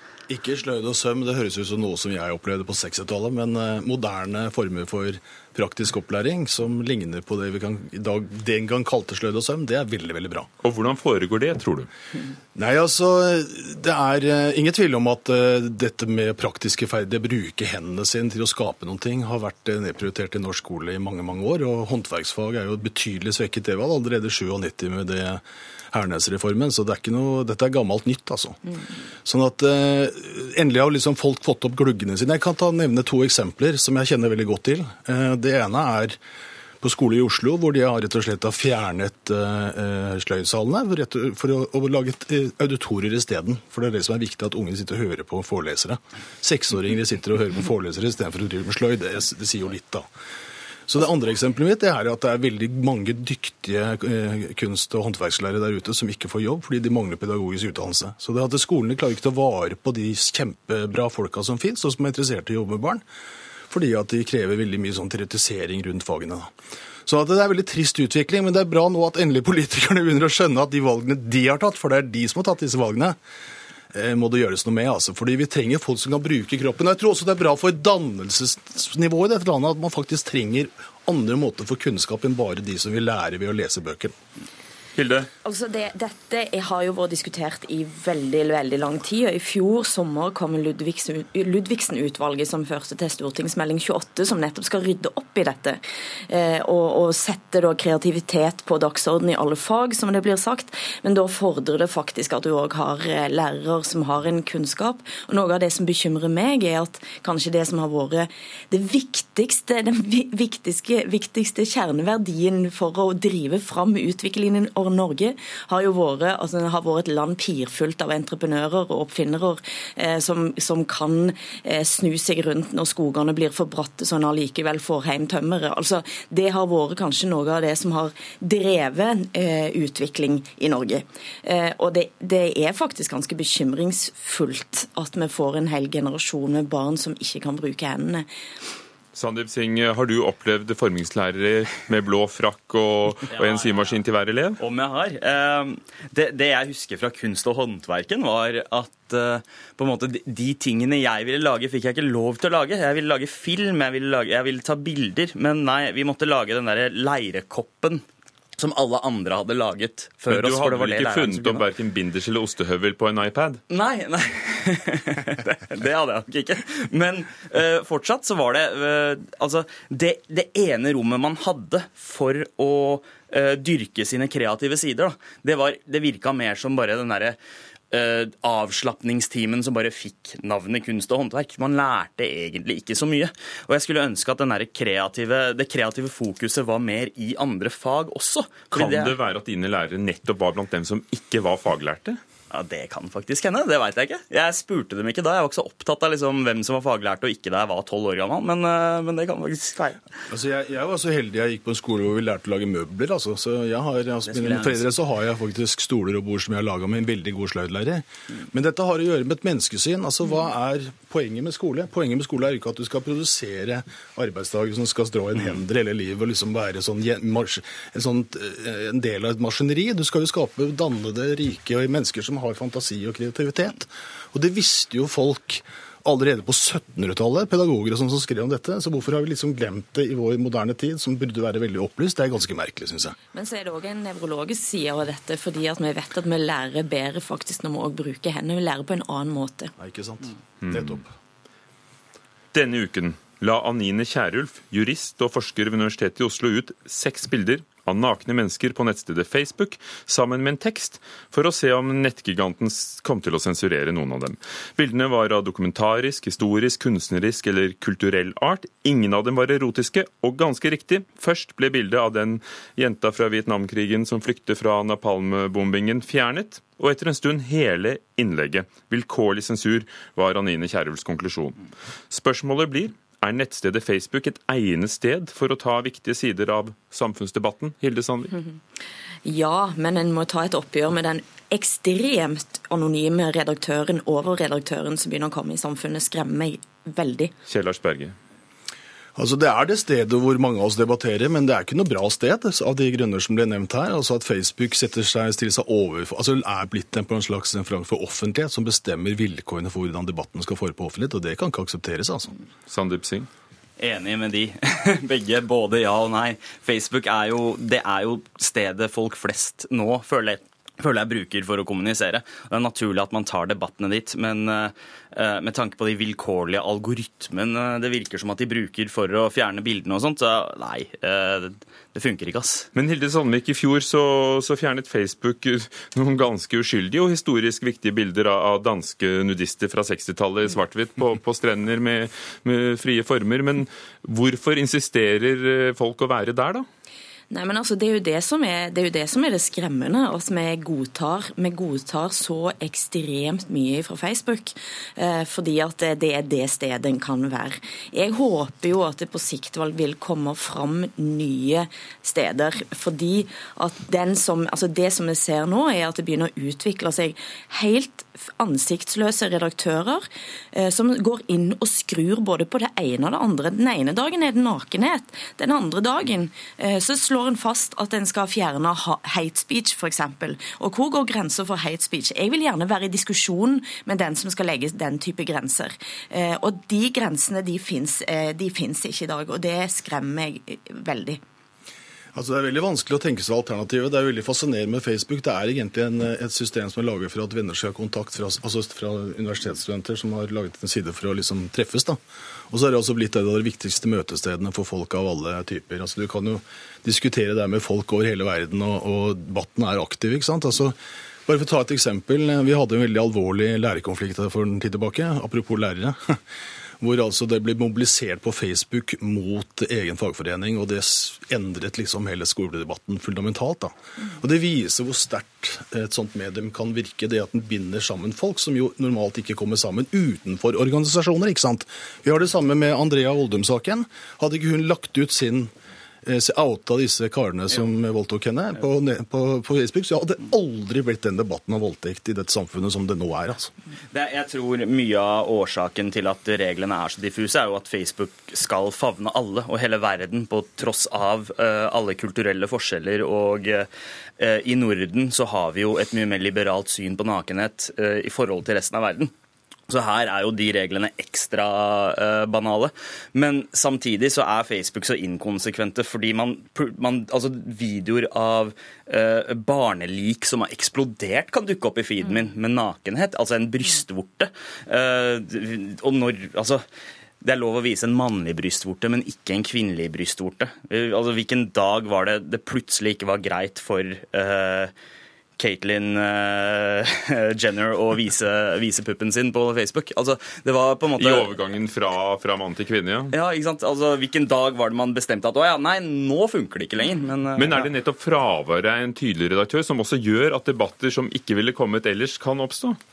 Ikke sløyd og søm, det høres ut som noe som jeg opplevde på 60-tallet, men eh, moderne former for praktisk opplæring som ligner på det vi kan, i dag, den gang kalte sløyd og søm, det er veldig, veldig bra. Og hvordan foregår det, tror du? Nei, altså, Det er eh, ingen tvil om at eh, dette med praktiske ferdigheter, bruke hendene sine til å skape noen ting, har vært nedprioritert i norsk skole i mange mange år. Og håndverksfag er jo et betydelig svekket. Det var allerede 97 med det Hernes-reformen, så det er noe, dette er gammelt nytt, altså. Sånn at eh, Endelig har liksom folk fått opp gluggene sine. Jeg kan ta, nevne to eksempler som jeg kjenner veldig godt til. Eh, det ene er på skole i Oslo, hvor de har rett og slett har fjernet uh, sløydsalene for å, å lage eh, auditorier isteden. For det er det som er viktig, at unge sitter og hører på forelesere. Seksåringer sitter og hører på forelesere istedenfor å drive med sløyd. Det, det sier jo litt, da. Så Det andre eksempelet mitt er at det er veldig mange dyktige eh, kunst- og håndverkslærere der ute som ikke får jobb fordi de mangler pedagogisk utdannelse. Så det at Skolene klarer ikke å vare på de kjempebra folka som finnes, og som er interessert i å jobbe med barn. Fordi at de krever veldig mye sånn teoretisering rundt fagene. da. Så det er veldig trist utvikling, men det er bra nå at endelig politikerne begynner å skjønne at de valgene de har tatt, for det er de som har tatt disse valgene, må det gjøres noe med. altså. Fordi vi trenger folk som kan bruke kroppen. Jeg tror også det er bra for dannelsesnivået i dette landet at man faktisk trenger andre måter for kunnskap enn bare de som vil lære ved å lese bøker. Hilde? Altså det, dette har jo vært diskutert i veldig veldig lang tid. og I fjor sommer kom Ludvigsen- Ludvigsen-utvalget som førte til stortingsmelding 28, som nettopp skal rydde opp i dette. Eh, og, og sette da kreativitet på dagsorden i alle fag, som det blir sagt. Men da fordrer det faktisk at du òg har eh, lærere som har en kunnskap. Og Noe av det som bekymrer meg, er at kanskje det som har vært det viktigste, den viktigste, viktigste kjerneverdien for å drive fram utviklingen i Norge, har jo vært, altså, har vært et land pirfullt av entreprenører og oppfinnere eh, som, som kan eh, snu seg rundt når skogene blir for bratte, så en allikevel får hjem tømmeret. Altså, det har vært kanskje noe av det som har drevet eh, utvikling i Norge. Eh, og det, det er faktisk ganske bekymringsfullt at vi får en hel generasjon med barn som ikke kan bruke hendene. Sandeep Singh, har du opplevd formingslærere med blå frakk og, og en symaskin til hver elev? Om jeg har. Eh, Det, det jeg husker fra kunst og håndverken, var at eh, måte de, de tingene jeg ville lage, fikk jeg ikke lov til å lage. Jeg ville lage film, jeg ville, lage, jeg ville ta bilder. Men nei, vi måtte lage den derre leirekoppen som alle andre hadde laget før oss. Men du hadde det vel ikke funnet opp verken binders eller ostehøvel på en iPad? Nei, nei. det, det hadde jeg nok ikke. Men uh, fortsatt så var det uh, Altså, det, det ene rommet man hadde for å uh, dyrke sine kreative sider, da, det, var, det virka mer som bare den derre uh, avslapningstimen som bare fikk navnet kunst og håndverk. Man lærte egentlig ikke så mye. Og jeg skulle ønske at den kreative, det kreative fokuset var mer i andre fag også. Kan det være at dine lærere nettopp var blant dem som ikke var faglærte? Ja, Det kan faktisk hende. Det veit jeg ikke. Jeg spurte dem ikke da. Jeg var ikke så opptatt av liksom hvem som var faglært og ikke da jeg var tolv år gammel, men, eh, men det kan faktisk være. Altså, jeg, jeg var så heldig jeg gikk på en skole hvor vi lærte å lage møbler. Altså. Så jeg har, altså, mine foreldre så har jeg faktisk stoler og bord som jeg har laga med en veldig god sløydlærer. Men dette har å gjøre med et menneskesyn. Altså, Hva er poenget med skole? Poenget med skole er ikke at du skal produsere arbeidsdager som skal strå en hender hele livet og liksom være sånn, en, sånn, eh, en del av et maskineri. Du skal jo skape dannede, rike mennesker som har fantasi og kreativitet. Og det visste jo folk allerede på 1700-tallet, pedagoger og sånn som skrev om dette. Så hvorfor har vi liksom glemt det i vår moderne tid, som burde være veldig opplyst? Det er ganske merkelig, syns jeg. Men så er det òg en nevrologisk side av dette, fordi at vi vet at vi lærer bedre faktisk når vi òg bruker hendene. Vi lærer på en annen måte. Nei, ikke sant? Mm. Nettopp. Denne uken la Anine Kierulf, jurist og forsker ved Universitetet i Oslo, ut seks bilder av nakne mennesker på nettstedet Facebook sammen med en tekst, for å se om nettgiganten kom til å sensurere noen av dem. Bildene var av dokumentarisk, historisk, kunstnerisk eller kulturell art. Ingen av dem var erotiske, og ganske riktig, først ble bildet av den jenta fra Vietnamkrigen som flykter fra napalmbombingen, fjernet. Og etter en stund hele innlegget. Vilkårlig sensur var Anine Kierulfs konklusjon. Spørsmålet blir er nettstedet Facebook et egnet sted for å ta viktige sider av samfunnsdebatten? Hilde Sandvik? Ja, men en må ta et oppgjør med den ekstremt anonyme redaktøren, overredaktøren, som begynner å komme i samfunnet. Skremmer meg veldig. Kjell Lars Berge. Altså Det er det stedet hvor mange av oss debatterer, men det er ikke noe bra sted av de grunner som ble nevnt her. Altså At Facebook setter seg, stiller seg over, altså er blitt en, på en slags en for offentlighet som bestemmer vilkårene for hvordan debatten skal foregå på offentlighet, og det kan ikke aksepteres. altså. Sandeep Singh? Enig med de. Begge. Både ja og nei. Facebook er jo, det er jo stedet folk flest nå føler føler jeg bruker for å kommunisere. Det er naturlig at man tar debattene dit, men uh, med tanke på de vilkårlige algoritmene det virker som at de bruker for å fjerne bildene og sånt, så nei, det funker ikke, ass. Men Hilde Sandvik, i fjor så, så, fjernet Facebook noen ganske uskyldige og historisk viktige bilder av, danske nudister fra 60-tallet i svart-hvitt på, på, strender med, med frie former. Men hvorfor insisterer folk å være der, da? Nei, men altså, det er, jo er, det, er det som er det skremmende. Altså, vi, godtar, vi godtar så ekstremt mye fra Facebook. Eh, fordi at det er det stedet en kan være. Jeg håper jo at det på sikt vil komme fram nye steder. Fordi at den som, altså det som vi ser nå, er at det begynner å utvikle seg helt ansiktsløse redaktører eh, som går inn og skrur både på det ene og det andre. Den ene dagen er det nakenhet. Den andre dagen eh, så slår en fast at en skal fjerne hate speech, f.eks. Og hvor går grensa for hate speech? Jeg vil gjerne være i diskusjon med den som skal legge den type grenser. Eh, og de grensene de fins ikke i dag, og det skremmer meg veldig. Altså Det er veldig vanskelig å tenke seg alternativet. Det er veldig fascinerende med Facebook. Det er egentlig en, et system som er laget for at venner skal ha kontakt fra, altså fra universitetsstudenter som har laget en side for å liksom treffes. da. Og så er det også blitt et av de viktigste møtestedene for folk av alle typer. Altså Du kan jo diskutere det med folk over hele verden, og, og debatten er aktiv. ikke sant? Altså bare for å ta et eksempel. Vi hadde en veldig alvorlig lærerkonflikt for en tid tilbake. Apropos lærere. hvor altså det ble mobilisert på Facebook mot egen fagforening, og det endret liksom hele skoledebatten fundamentalt. da. Og Det viser hvor sterkt et sånt medium kan virke, det at den binder sammen folk som jo normalt ikke kommer sammen utenfor organisasjoner. ikke sant? Vi har det samme med Andrea Oldum-saken. Hadde ikke hun lagt ut sin outa disse karene som voldtok henne på, på, på, Facebook, så hadde det aldri blitt den debatten om voldtekt i dette samfunnet som det nå er. altså. Det, jeg tror mye av årsaken til at reglene er så diffuse, er jo at Facebook skal favne alle og hele verden, på tross av uh, alle kulturelle forskjeller. Og uh, i Norden så har vi jo et mye mer liberalt syn på nakenhet uh, i forhold til resten av verden. Så her er jo de reglene ekstra uh, banale. Men samtidig så er Facebook så inkonsekvente fordi man, man Altså, videoer av uh, barnelik som har eksplodert, kan dukke opp i feeden min med nakenhet. Altså en brystvorte. Uh, og når Altså det er lov å vise en mannlig brystvorte, men ikke en kvinnelig brystvorte. Altså, Hvilken dag var det det plutselig ikke var greit for uh, Caitlyn uh, Jenner å vise, vise, puppen sin på Facebook. Altså, det var på en måte... I overgangen fra, fra mann til kvinne, ja. Ja, ikke sant? Altså, Hvilken dag var det man bestemte at å ja, nei, nå funker det ikke lenger. Men, uh, men er det nettopp fraværet av en tydelig redaktør som også gjør at debatter som ikke ville kommet ellers, kan oppstå?